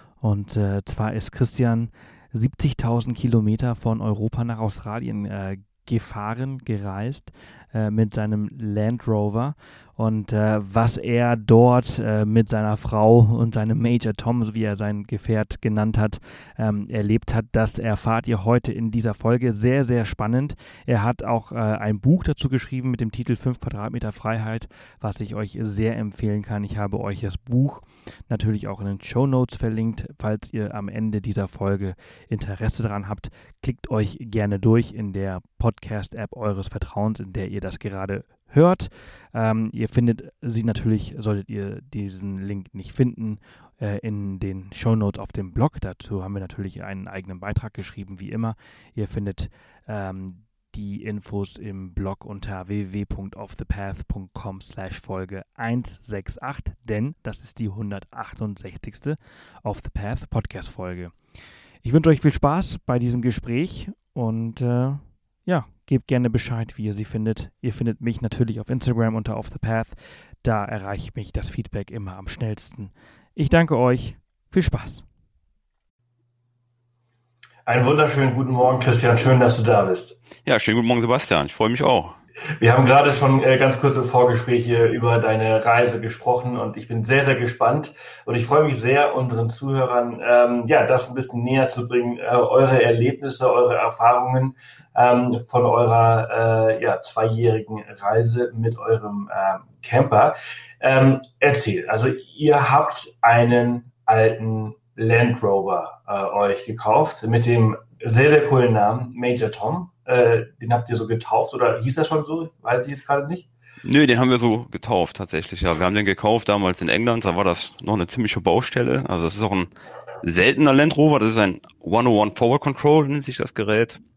Und äh, zwar ist Christian 70.000 Kilometer von Europa nach Australien äh, gefahren, gereist äh, mit seinem Land Rover und äh, was er dort äh, mit seiner Frau und seinem Major Tom, so wie er sein Gefährt genannt hat, ähm, erlebt hat, das erfahrt ihr heute in dieser Folge. Sehr, sehr spannend. Er hat auch äh, ein Buch dazu geschrieben mit dem Titel 5 Quadratmeter Freiheit, was ich euch sehr empfehlen kann. Ich habe euch das Buch natürlich auch in den Show Notes verlinkt. Falls ihr am Ende dieser Folge Interesse daran habt, klickt euch gerne durch in der Podcast-App eures Vertrauens, in der ihr das gerade hört. Ähm, ihr findet sie natürlich, solltet ihr diesen Link nicht finden, äh, in den Show Notes auf dem Blog. Dazu haben wir natürlich einen eigenen Beitrag geschrieben, wie immer. Ihr findet ähm, die Infos im Blog unter www.offthepath.com slash Folge 168, denn das ist die 168. Off the Path Podcast Folge. Ich wünsche euch viel Spaß bei diesem Gespräch und äh, ja, gebt gerne Bescheid, wie ihr sie findet. Ihr findet mich natürlich auf Instagram unter Off the Path. Da erreicht mich das Feedback immer am schnellsten. Ich danke euch. Viel Spaß. Einen wunderschönen guten Morgen, Christian. Schön, dass du da bist. Ja, schönen guten Morgen, Sebastian. Ich freue mich auch. Wir haben gerade schon äh, ganz kurze Vorgespräche über deine Reise gesprochen und ich bin sehr, sehr gespannt und ich freue mich sehr, unseren Zuhörern ähm, ja das ein bisschen näher zu bringen, äh, eure Erlebnisse, eure Erfahrungen ähm, von eurer äh, ja, zweijährigen Reise mit eurem ähm, Camper. Ähm, erzähl, also ihr habt einen alten Land Rover äh, euch gekauft mit dem sehr, sehr coolen Namen Major Tom. Äh, den habt ihr so getauft oder hieß er schon so? Weiß ich jetzt gerade nicht. Nö, den haben wir so getauft tatsächlich. Ja, wir haben den gekauft damals in England. Da war das noch eine ziemliche Baustelle. Also das ist auch ein seltener Land Rover. Das ist ein 101 Forward Control nennt sich das Gerät.